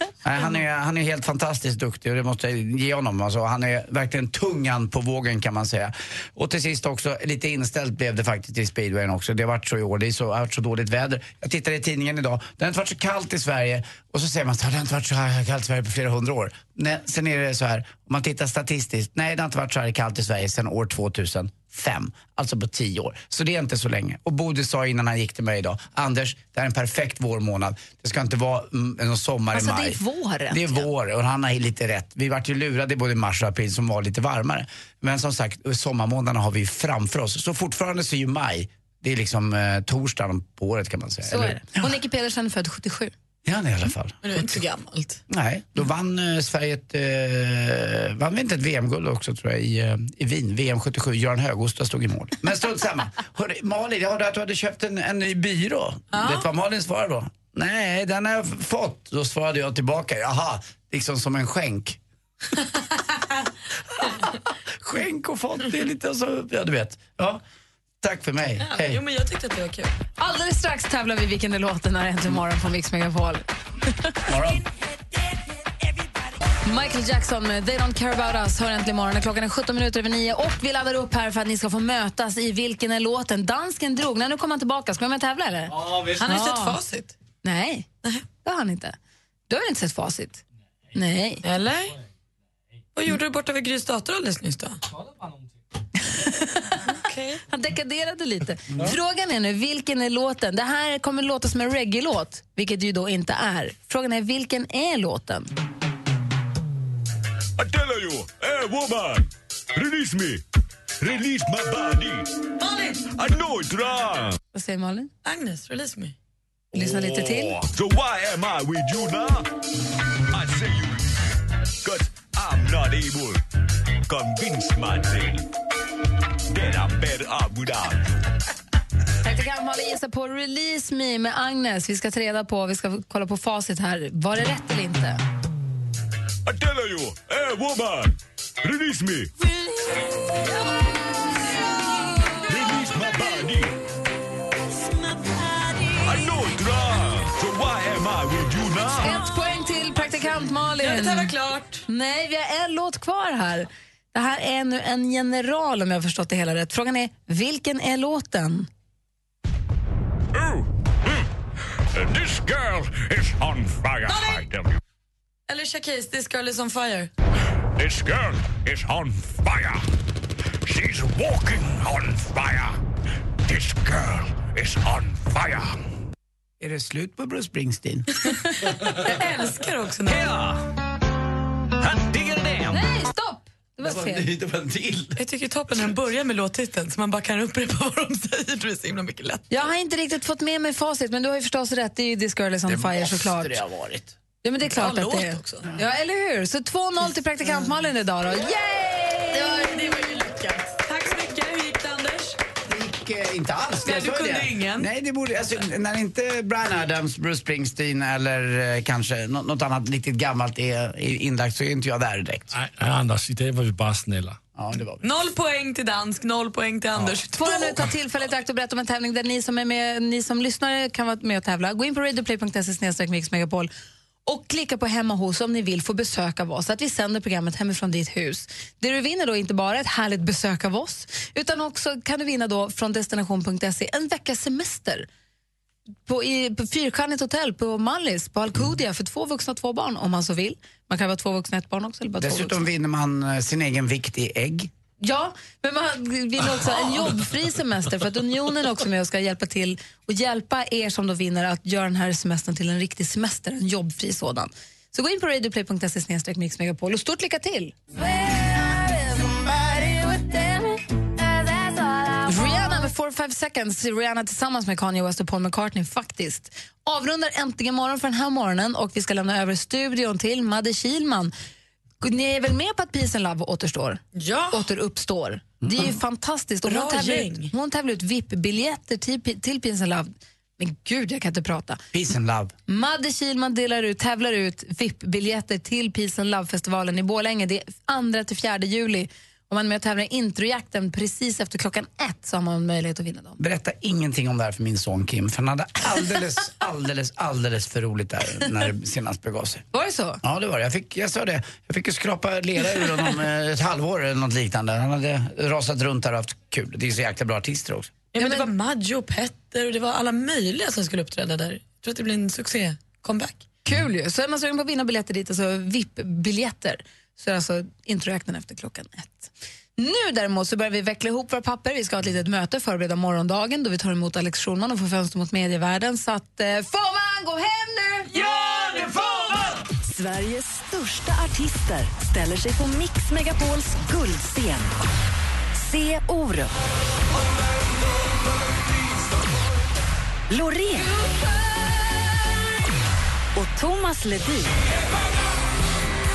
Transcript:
Nej, han, är, han är helt fantastiskt duktig och det måste jag ge honom. Alltså, han är verkligen tungan på vågen kan man säga. Och till sist också, lite inställt blev det faktiskt i speedwayen också. Det har varit så i år, det är så, har varit så dåligt väder. Jag tittade i tidningen idag, det har inte varit så kallt i Sverige. Och så säger man så här, det har inte varit så här kallt i Sverige på flera hundra år. Nej, sen är det så här, om man tittar statistiskt, nej det har inte varit så här kallt i Sverige sedan år 2005. alltså på tio år. Så det är inte så länge. Och Bodil sa innan han gick till mig idag, Anders, det här är en perfekt vårmånad. Det ska inte vara mm, någon sommar Alltså, i det maj. är vår Det är vår och han har lite rätt. Vi vart ju lurade i både mars och april som var lite varmare. Men som sagt, sommarmånaderna har vi ju framför oss. Så fortfarande så är ju maj, det är liksom eh, torsdagen på året kan man säga. Så eller? är det. Och Nicky Pedersen är född 77. Ja, han är i alla fall. Men det är inte så gammalt. Nej, då vann eh, Sverige ett, eh, vann vi inte ett VM-guld också tror jag i, eh, i Wien, VM 77. Göran Högostad stod i mål. Men strunt samma. Hörru, Malin, jag hörde att du hade köpt en, en ny byrå. Vet du vad Malin svarade då? Nej, den har jag f- fått. Då svarade jag tillbaka, jaha, liksom som en skänk. skänk och fått, det är lite så, ja du vet. Ja. Tack för mig, hej. Jo, men jag tyckte att det var kul. Alldeles strax tävlar vi vilken det låter när det äntligen morgon på Mix Megapol. Michael Jackson med They Don't Care About Us hör äntligen morgon. Klockan är 17 minuter över 9 och vi laddar upp här för att ni ska få mötas i Vilken är låten? Dansken drog. Nej, nu kommer han tillbaka. Ska vi med och tävla eller? Ja, visst. Han har ju sett facit. Nej, det har han inte. Du har väl inte sett facit? Nej. Eller? Vad gjorde du borta vid Grys dator alldeles nyss då? Han dekaderade lite. Frågan är nu, vilken är låten? Det här kommer låta som en reggae-låt, vilket det ju då inte är. Frågan är, vilken är låten? I tell you, hey woman, release me, release my body. Malin! I know it's wrong. Vad säger Malin? Agnes, release me. Lyssna lite till. Oh, So why am I with you now? I say you, cause I'm not able convince myself that I'm better off without you. Praktikant Malin gissar på Release Me med Agnes. Vi ska ta reda på, vi ska kolla på facit här. Var det rätt eller inte? I tell you, hey woman, release me. Release my body. I know it's wrong. So why am I with you now? Ett poäng till praktikant Malin. Ah. Ja, det var klart. Nej, vi har en låt kvar här. Det här är nu en general om jag har förstått det hela rätt. Frågan är, vilken är låten? This girl is on fire, I tell you. Eller Shakis, This girl is on fire. This girl is on fire. She's walking on fire. This girl is on fire. Är det slut på Bruce Springsteen? Jag älskar också när... Han digger Nej, stopp! Det var fel. Det var en till. Jag tycker det är toppen när de börjar med låttiteln så man bara kan upprepa vad de säger. Det är så himla mycket lätt. Jag har inte riktigt fått med mig facit, men du har ju förstås rätt. Det är ju This Girl Is On Fire såklart. varit. Ja, men det är klart Bra att det låt är. också. Ja, eller hur? Så 2-0 till praktikant Malin idag då. Yay! Det var, det var ju lyckat. Tack så mycket. Hur gick det, Anders? Eh, Inte alls. Nej, jag du sa ju kunde det. ingen. Nej, det borde, alltså, när inte Brian Adams, Bruce Springsteen eller eh, kanske nå- något annat riktigt gammalt är, är inlagt så är inte jag där direkt. Nej, Anders, idag var vi bara snälla. Ja, det var vi. Noll poäng till dansk, noll poäng till Anders. Får jag nu ta tillfället i akt och berätta om en tävling där ni som, är med, ni som lyssnar kan vara med och tävla. Gå in på radioplay.se mixmegapol och klicka på hemma hos om ni vill få besök av oss, så att vi sänder programmet hemifrån ditt hus. Det du vinner då är inte bara ett härligt besök av oss, utan också kan du vinna då från destination.se en veckas semester på, i, på fyrstjärnigt hotell på Mallis, på Alcudia, för två vuxna och två barn om man så vill. Man kan vara två vuxna och ett barn också. Eller bara två vuxna. Dessutom vinner man eh, sin egen vikt i ägg. Ja, men man vill också ha en jobbfri semester för att Unionen är också med och ska hjälpa till och hjälpa er som då vinner att göra den här semestern till en riktig semester, en jobbfri sådan. Så gå in på radioplay.se snedstreck Mix Megapol och stort lycka till! Rihanna med 4-5 seconds, Rihanna tillsammans med Kanye West och Paul McCartney faktiskt. Avrundar äntligen morgon för den här morgonen och vi ska lämna över studion till Madde Kilman. Ni är väl med på att Peace and Love återstår? Ja. Återuppstår. Det är ju fantastiskt. Och Mm. Bra hon, tävlar gäng. ut, hon tävlar ut VIP-biljetter till, Pi- till Peace and E Love Men gud, jag kan inte prata. Peace and love. Madde Kihlman delar ut, tävlar ut VIP-biljetter till Peace and E Love-festivalen i Borlänge. Det är 2-4 juli. Om man är med och tävlar i introjakten precis efter klockan ett så har man möjlighet att vinna dem. Berätta ingenting om det här för min son Kim, för han hade alldeles, alldeles, alldeles för roligt där när det senast begav sig. Var det så? Ja, det var det. Jag, fick, jag sa det, jag fick ju skrapa lera ur honom eh, ett halvår eller något liknande. Han hade rasat runt där och haft kul. Det är så jäkla bra artister också. Ja, men det var Maggio och Petter och det var alla möjliga som skulle uppträda där. Jag tror att det blir en succé-comeback. Kul ju! Så är man sugen på att vinna biljetter dit, alltså VIP-biljetter, så är det alltså introjakten efter klockan ett. Nu däremot så börjar vi veckla ihop våra papper. Vi ska ha ett litet möte, förbereda morgondagen då vi tar emot Alex Schulman och får fönster mot medievärlden. Så att, eh, får man gå hem nu? Ja, det får man! Sveriges största artister ställer sig på Mix Megapols guldscen. Se Orup. Loreen. Och Thomas Ledin.